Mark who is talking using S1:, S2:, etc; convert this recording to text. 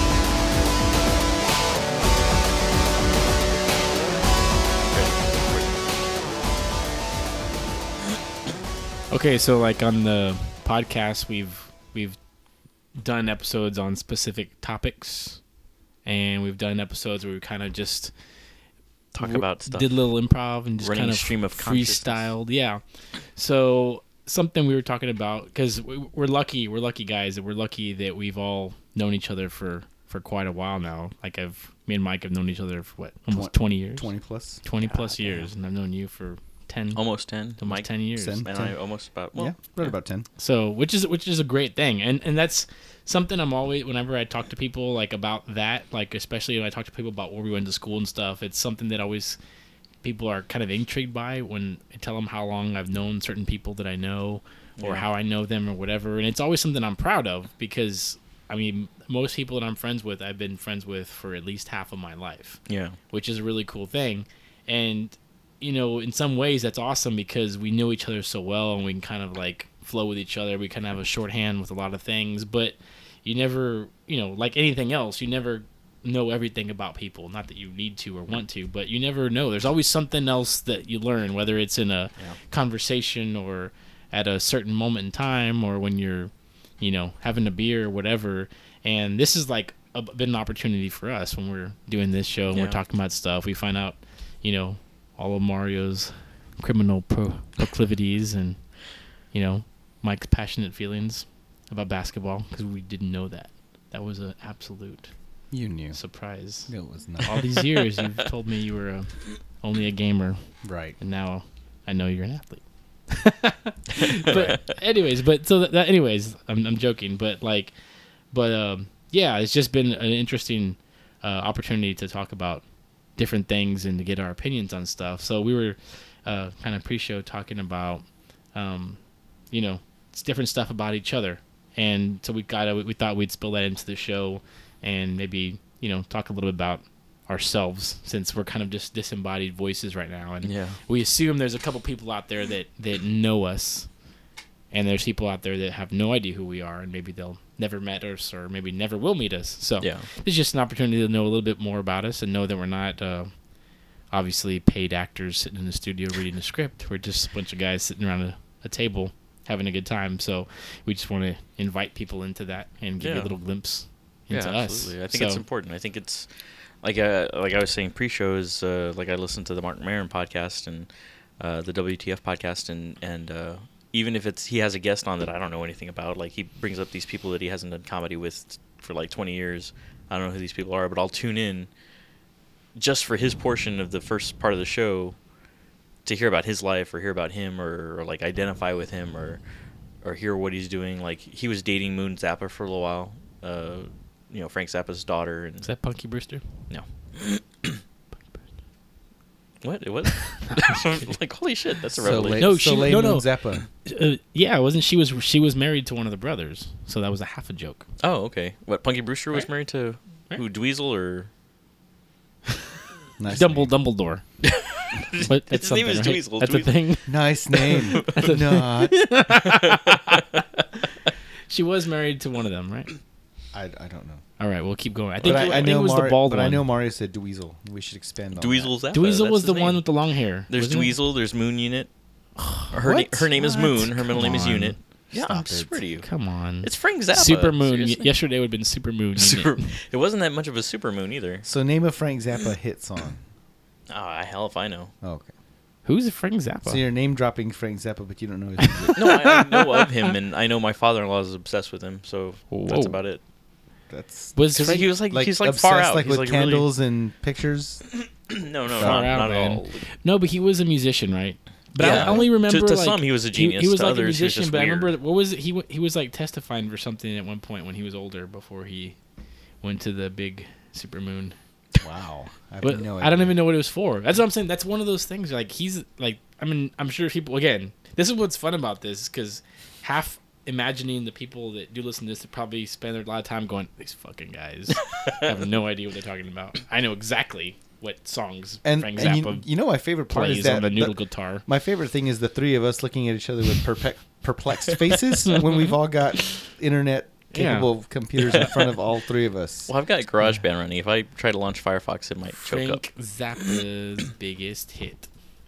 S1: Okay, so like on the podcast, we've we've done episodes on specific topics, and we've done episodes where we kind of just
S2: Talk
S1: w-
S2: about stuff.
S1: Did a little improv and just
S2: Running
S1: kind of
S2: stream of consciousness.
S1: freestyled. Yeah. So something we were talking about because we're lucky. We're lucky guys that we're lucky that we've all known each other for for quite a while now. Like I've me and Mike have known each other for what almost
S3: Twen-
S1: twenty years.
S3: 20 plus.
S1: 20 plus years, and I've known you for ten almost,
S2: almost ten. Oh, Mike
S1: ten years.
S3: Ten.
S2: and I almost about well,
S3: yeah, right about 10.
S1: So, which is which is a great thing, and and that's something I'm always whenever I talk to people like about that, like especially when I talk to people about where we went to school and stuff. It's something that always people are kind of intrigued by when I tell them how long I've known certain people that I know, or
S2: Yeah.
S1: how I know them, or whatever. And it's always something I'm proud of because I mean most people that I'm friends with, I've been friends with for at least half of my life
S2: yeah.
S1: which is a really cool thing. And you know, in some ways, that's awesome because we know each other so well, and we can kind of like flow with each other. We kind of have a shorthand with a lot of things, but you never, you know, like anything else, you never know everything about people. Not that you need to or want to, but you never know. There's always something else that you learn, whether it's in a
S2: Yeah.
S1: conversation or at a certain moment in time or when you're you know, having a beer or whatever. And this is like a, been an opportunity for us when we're doing this show and
S2: Yeah.
S1: we're talking about stuff. We find out, you know, all of Mario's criminal pro- proclivities and, you know, Mike's passionate feelings about basketball because we didn't know that. That was an absolute
S3: You knew.
S1: surprise.
S3: It was not
S1: All these years, you've told me you were a, only a gamer
S3: right.
S1: and now I know you're an athlete. but anyways, but so that, that anyways, I'm I'm joking, but like, but um, yeah, it's just been an interesting uh, opportunity to talk about different things and to get our opinions on stuff. So we were uh, kind of pre-show talking about, um, you know, it's different stuff about each other, and so we got we thought we'd spill that into the show, and maybe you know talk a little bit about ourselves since we're kind of just disembodied voices right now, and
S2: Yeah.
S1: we assume there's a couple people out there that that know us and there's people out there that have no idea who we are and maybe they'll never met us or maybe never will meet us so
S2: Yeah.
S1: it's just an opportunity to know a little bit more about us and know that we're not uh, obviously paid actors sitting in the studio reading a script we're just a bunch of guys sitting around a, a table having a good time so we just want to invite people into that and give you
S2: Yeah.
S1: a little glimpse into us
S2: absolutely. I think it's
S1: So-
S2: important. I think it's like uh, like I was saying pre-show is uh, like I listened to the Mark Maron podcast and uh, the WTF podcast and and uh, even if it's he has a guest on that I don't know anything about, like he brings up these people that he hasn't done comedy with for like 20 years. I don't know who these people are, but I'll tune in just for his portion of the first part of the show to hear about his life or hear about him or, or like identify with him or or hear what he's doing. Like he was dating Moon Zappa for a little while. Uh, you know Frank Zappa's daughter and
S1: is that punky brewster
S2: no. What it was? like holy shit, that's a
S3: so
S2: revelation.
S1: No,
S3: no,
S1: she- no, no.
S3: Zappa.
S1: uh, yeah wasn't she was she was married to one of the brothers so that was a half a joke
S2: Oh okay. What Punky Brewster was
S1: Right.
S2: married to
S1: Right.
S2: who Dweezil or
S3: Nice
S1: Dumble
S3: name.
S1: Dumbledore. But that's
S2: His name
S1: something,
S2: is
S1: right?
S2: Dweezil.
S1: That's a
S2: Dweezil.
S1: thing.
S3: Nice name. not.
S1: She was married to one of them, right?
S3: I, I don't know.
S1: All right, we'll keep going. I
S3: But
S1: think,
S3: I,
S1: it,
S3: I,
S1: I think
S3: know
S1: it was
S3: Mar-
S1: the bald
S3: but
S1: one.
S3: I know Mario said Dweezil. We should expand on
S2: Dweezil
S1: Dweezil
S2: Zappa. that's
S1: was
S2: his
S1: the
S2: name.
S1: one with the long hair.
S2: There's
S1: wasn't it?
S2: Dweezil, there's Moon Unit. Her na-
S1: What?
S2: her name is
S1: What?
S2: Moon, her middle
S1: Come
S2: name is
S1: on.
S2: Unit. Yeah, I
S3: Stop it.
S2: swear to you.
S1: Come on.
S2: It's Frank Zappa.
S1: Super moon. Y-
S2: seriously.
S1: yesterday would have been super moon. unit.
S2: Super, it wasn't that much of a super moon either.
S3: that. So name a Frank Zappa hit song.
S2: Oh, I- hell if I know.
S3: Oh, okay.
S1: Who's Frank Zappa?
S3: So you're name dropping Frank Zappa, but you don't know his music.
S2: No, I, I know of him, and I know my father-in-law is obsessed with him. So
S1: Whoa.
S2: that's about it.
S3: That's
S1: was
S2: 'Cause
S1: Frank,
S2: he was like, he's like far
S3: obsessed,
S2: out.
S3: like
S2: he's
S3: with
S2: like really-
S3: candles and pictures.
S2: no, no,
S1: Far
S2: not,
S1: out,
S2: not at
S1: man.
S2: all.
S1: no, but he was a musician, right? But
S2: Yeah.
S1: I only
S2: To-
S1: remember
S2: to
S1: like,
S2: some he was a genius,
S1: He, was
S2: to
S1: like a
S2: others he was
S1: musician,
S2: just
S1: but I
S2: weird.
S1: remember what was it? he? wa- He was like testifying for something at one point when he was older before he went to the big super moon.
S3: Wow. I, have
S1: But
S3: no
S1: I don't
S3: idea.
S1: even know what it was for. That's what I'm saying. That's one of those things. Like he's like I mean I'm sure people again. This is what's fun about this because half imagining the people that do listen to this probably spend a lot of time going these fucking guys have no idea what they're talking about. I know exactly what songs
S3: And,
S1: Frank
S3: and
S1: Zappa
S3: you, you know my favorite part
S1: plays
S3: is that
S1: on the noodle
S3: that-
S1: guitar.
S3: my favorite thing is the three of us looking at each other with perpe- perplexed faces when we've all got internet capable computers in front of all three of us.
S2: Well, I've got GarageBand running. If I try to launch Firefox, it might choke
S1: Frank
S2: up.
S1: Zappa's biggest hit.